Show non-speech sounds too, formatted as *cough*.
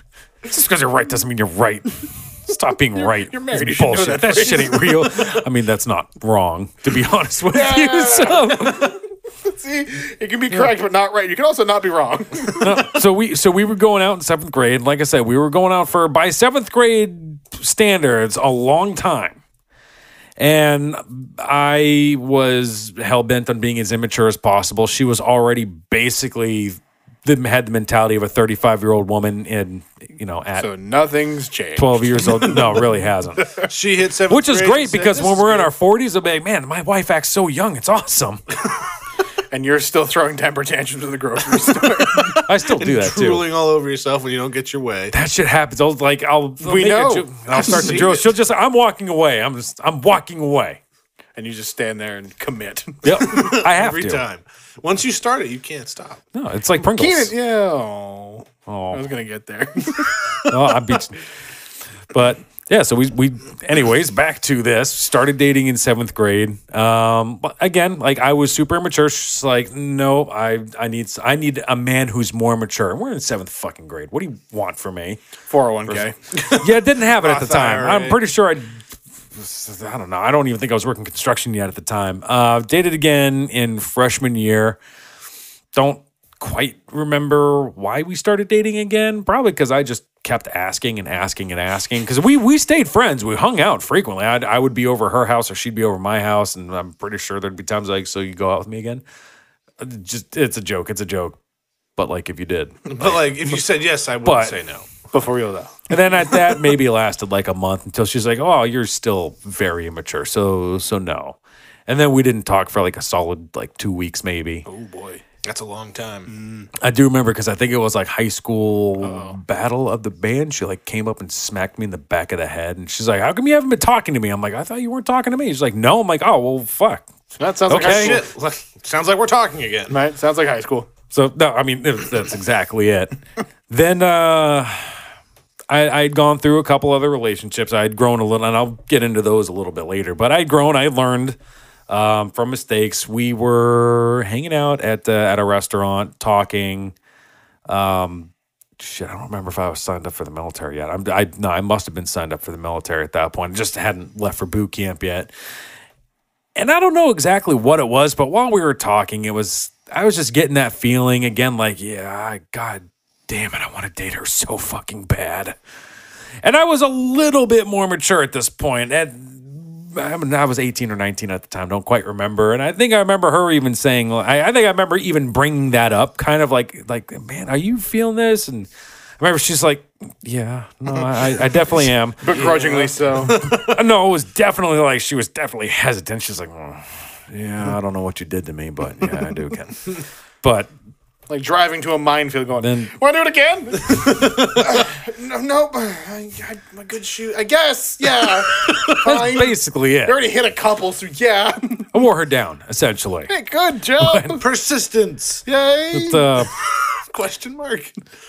Just because you're right doesn't mean you're right. Stop being right. you're married, It's you should know bullshit. that that shit ain't real. I mean, that's not wrong, to be *laughs* honest with you. So, See, it can be correct but not right. You can also not be wrong. so we so we were going out in seventh grade. Like I said, we were going out for by seventh grade standards a long time. And I was hell bent on being as immature as possible. She was already basically the, had the mentality of a 35 year old woman in you know at so nothing's changed. 12 years old. No, it really hasn't. She hit seven, Which is great because when we're in our 40s, I'll be like, man, my wife acts so young. It's awesome. And you're still throwing temper tantrums in the *laughs* grocery store. I still do that too. drooling all over yourself when you don't get your way. That shit happens. I'll like, I'll, I'll We make a know. joke and I'll start to *laughs* seen drill. it. She'll just, I'm walking away. I'm just, I'm walking away. and you just stand there and commit. Yep. *laughs* I have Every to. time. Once you start it, you can't stop. No, it's like Pringles. Keenan, yeah. aw. I was Oh, going to get there. *laughs* oh, I beat you. But yeah, so we, we, anyways, back to this. Started dating in seventh grade. Um, but again, like I was super immature. She's like, no, I, I need, I need a man who's more mature. And we're in seventh fucking grade. What do you want from me? *laughs* 401k. *laughs* Yeah, it didn't have it at the Roth time. I'm IRA. pretty sure I. I don't know. I don't even think I was working construction yet at the time. Uh, dated again in freshman year. Don't quite remember why we started dating again. Probably because I just kept asking and asking and asking. Because we we stayed friends. We hung out frequently. I'd, I would be over her house or she'd be over my house, and I'm pretty sure there'd be times like, "So you go out with me again?" Uh, Just it's a joke. It's a joke. But like if you did, But like, if you said yes, I wouldn't But- say no. *laughs* Before you though. And then at that maybe lasted like a month until she's like, "Oh, you're still very immature." So so no. And then we didn't talk for like a solid like 2 weeks maybe. Oh boy, that's a long Mm. time. I do remember cuz I think it was like high school battle of the band. She like came up and smacked me in the back of the head and she's like, "How come you haven't been talking to me?" I'm like, "I thought you weren't talking to me." She's like, "No." I'm like, "Oh, well, fuck." That sounds like high Okay. school. Shit, look, sounds like we're talking again. Right? Sounds like high school. So no, I mean that's that's exactly it. *laughs* then uh, I I'd gone through a couple other relationships. I'd grown a little, and I'll get into those a little bit later. But I'd grown. I learned um, from mistakes. We were hanging out at uh, at a restaurant talking. Um, shit, I don't remember if I was signed up for the military yet. I'm, I no, I must have been signed up for the military at that point. Just hadn't left for boot camp yet and I don't know exactly what it was, but while we were talking, it was I was just getting that feeling again, like, yeah, I- god damn it, I want to date her so fucking bad. And I was a little bit more mature at this point. At I mean, I was 18 or 19 at the time, don't quite remember. And I think I remember her even saying, I, I think I remember even bringing that up, kind of like, like, man, are you feeling this? And I remember she's like, yeah, no, I, I definitely am. Begrudgingly so. *laughs* Uh, no, it was definitely like she was definitely hesitant. She's like, "Mm, yeah, I don't know what you did to me, but yeah, I do. *laughs* Ken." But like driving to a minefield going, Then- want to do it *laughs* again? *sighs* no, nope. I, I, my good shoe. I guess. *laughs* Yeah. that's Fine. You basically it. already hit a couple, so yeah. *laughs* I wore her down essentially. Hey, good job. Persistence? Yay. But, uh, *laughs* Question mark.